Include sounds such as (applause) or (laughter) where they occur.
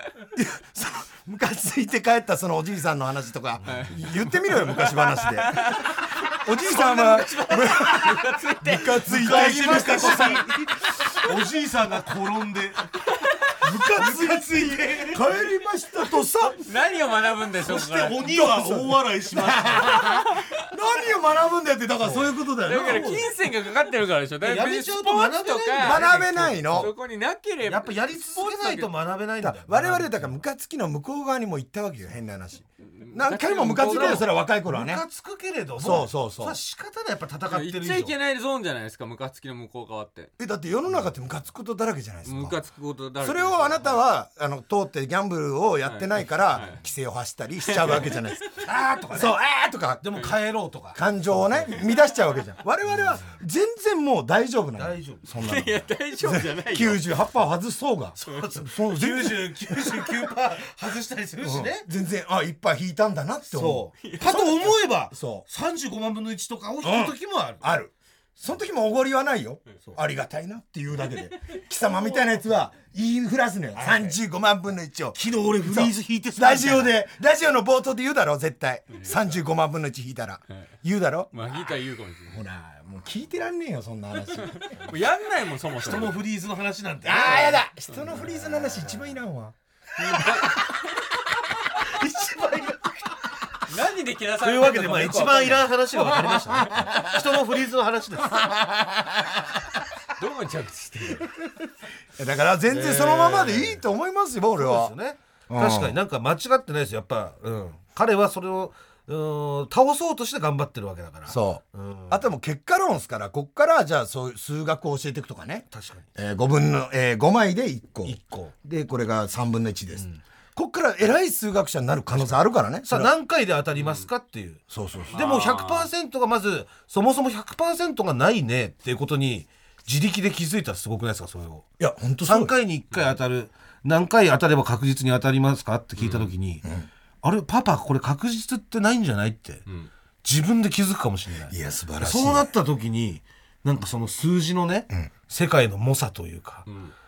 ムカついて帰ったそのおじいさんの話とか言ってみろよ昔話 (laughs) でおじいさんはムカついて返しましたおじいさんが転んでムカついて帰りましたとさ何を学ぶんでしょうかだ鬼は大笑いしました何を学ぶんだよってだからそういうことだよから金銭がかかってるからでしょだからやめちゃうと学べないスポーツとかな学べないそのこになければやっぱやり続けないと学べないんだよ我々だからムカつきの向こう側にも行ったわけよ変な話何回もムカついムカつきの向こうた側よそれは若い頃はムねカつくけれどもそうそうそうれは仕方ないやっぱ戦って言るっ以ちゃいけ上ないゾーンじゃないですかムカつきの向こう側ってえだって世の中ってムカつくことだらけじゃないですムかカつくことだらけそれをあなたはあの通ってギャンブルをやってないから規制を発したりしちゃうわけじゃないですかあーとかねそうあーとかでも帰ろうとか感情をね乱しちゃうわけじゃん我々は全然もう大丈夫なの大丈夫そんなのいや大丈夫じゃないよ98%外そうがそうそうそう全然90 99%外したりするしね全然あ一1パー引いたんだなって思そううかと思えばそう35万分の1とかを引く時もある、あるその時もおごりはないよありがたいなっていうだけ (laughs) で貴様みたいなやつは言いふらすのよ35万分の1を昨日俺フリーズ引いてラジオでラジオの冒頭で言うだろ絶対35万分の1引いたら言うだろまあ引いたら言うかもしれないほらもう聞いてらんねえよそんな (laughs) 話もうやんないもんそもそ人のもフリーズの話なんてあーやだ人のフリーズの話一番いらんわ何で切らさといれうたんだわけかでもまあよくわ一かんな番いいらん話が分かりましたね人のフリーズの話ですどこに着地してんのいやだから全然そのままでいいと思いますよ俺はそうですよね。確かになんか間違ってないですよ。やっぱ、うん、彼はそれを、うん、倒そうとして頑張ってるわけだから。そう、うんあとはもう結果論ですからこっからじゃあそういう数学を教えていくとかね、確かに。えー、5分の、えー、5枚で1個一個でこれが3分の1です、こっから偉い数学者になる可能性あるからねさそあれは何回で当たりますかっていう。そうそうそうでも100%がまずそもそも100%がないねっていうことに自力で気づいたらすごくないですかそれを。いや本当そう3回に1回当たる何回当たれば確実に当たりますかって聞いた時に、あれパパこれ確実ってないんじゃないって、自分で気づくかもしれない。いや素晴らしいそうなった時になんかその数字のね、世界の猛者というか、